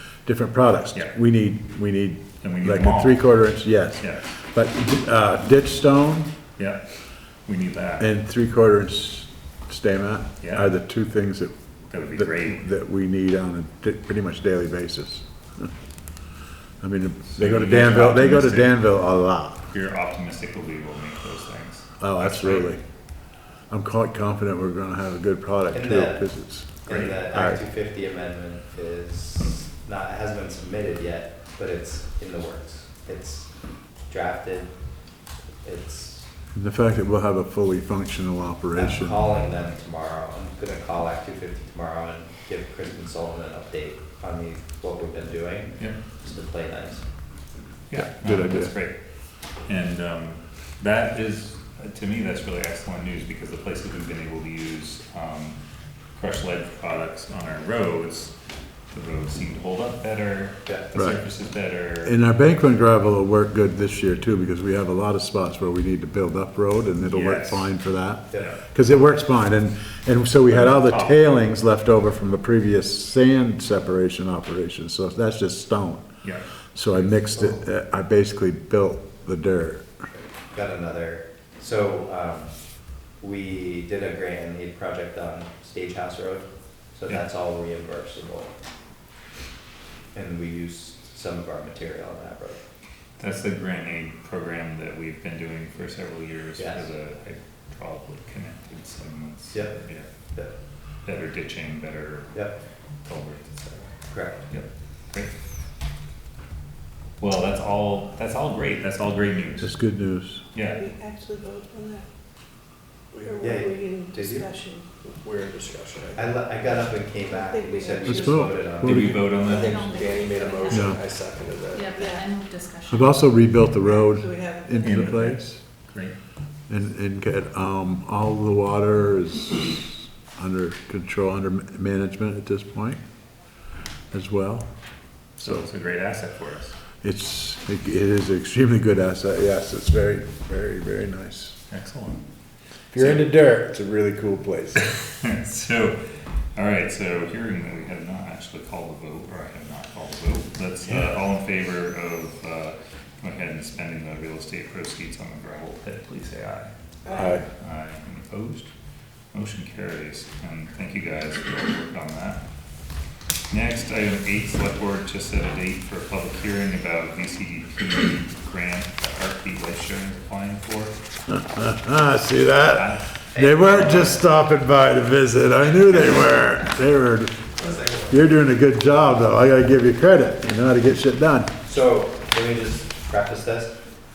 different products. Yeah. We need, we need, And we need like them a all. three-quarter inch, yes. Yeah. But, uh, ditch stone yeah, we need that, and three-quarter inch stamen Yeah. are the two things that. that would be that- great. That we need on a di- pretty much daily basis. I mean, they go to So you're Danville, they go to optimistic. Danville a lot. You're optimistic that we will make those things. Oh, That's great. absolutely. I'm quite confident we're gonna have a good product And too, the- because it's. And the Alright. Act two fifty amendment is not, hasn't been submitted yet, but it's in the works. It's drafted, it's, And The fact that we'll have a fully functional I'm operation. calling them tomorrow, I'm gonna call Act two fifty tomorrow and give Kristen Sullivan an update on the, what we've been doing, Yeah. just to play nice. Yeah, Good no, idea. That's great. And um, that is, uh, to me, that's really excellent news because the places we've been able to use um, crushed lead products on our roads, the roads seem to hold up better, Yeah. the Right. surface is better. And our bank run gravel will work good this year too, because we have a lot of spots where we need to build up road and it'll work Yes. fine for that. Yeah. Cause it works fine and, and so we had all the tailings left over from the previous sand separation operation, so that's just stone. Yeah, So I mixed it, uh, I basically built the dirt. Got another, so, um, we did a grant and aid project on Stagehouse Road, so Yeah. that's all reimbursable. And we used some of our material on that road. that's the grant aid program that we've been doing for several years for Yes. the hydraulically connected segments. Yep. Yeah, Yep, better ditching, better yep, culverts, et cetera. correct. Yep, great. Well, that's all, that's all great, that's all great news, Just good news. yeah. We actually voted on that? Or were Yeah, we in did you? discussion? We're in discussion. I I, le- I got up and came back and we said we Let's just vote. voted Did on it. we vote on I that? think Danny made a motion, Yeah. I seconded it. Yeah, but I move discussion. I've also rebuilt the road So we haven't- into place Great, and, and get, um, all the water is under control, under ma- management at this point as well. so it's a great asset for us, It's, it is extremely good asset, yes, it's very, very, very nice. excellent. If you're into dirt, it's a really cool place. So, all right, so hearing that we have not actually called the vote, or I have not called the vote, that's, uh, all in favor of, uh, go ahead and spending the real estate proceeds on the gravel pit, please say aye. Aye. Aye, any opposed? Motion carries, and thank you guys for your work on that. Next, item eight, select board to set a date for a public hearing about VCDP grant that Heartbeat Life Sharing is applying for. Ah, see that? They weren't just stopping by to visit, I knew they were, they were, you're doing a good job though, I gotta give you credit, you know how to get shit done. So, let me just preface this.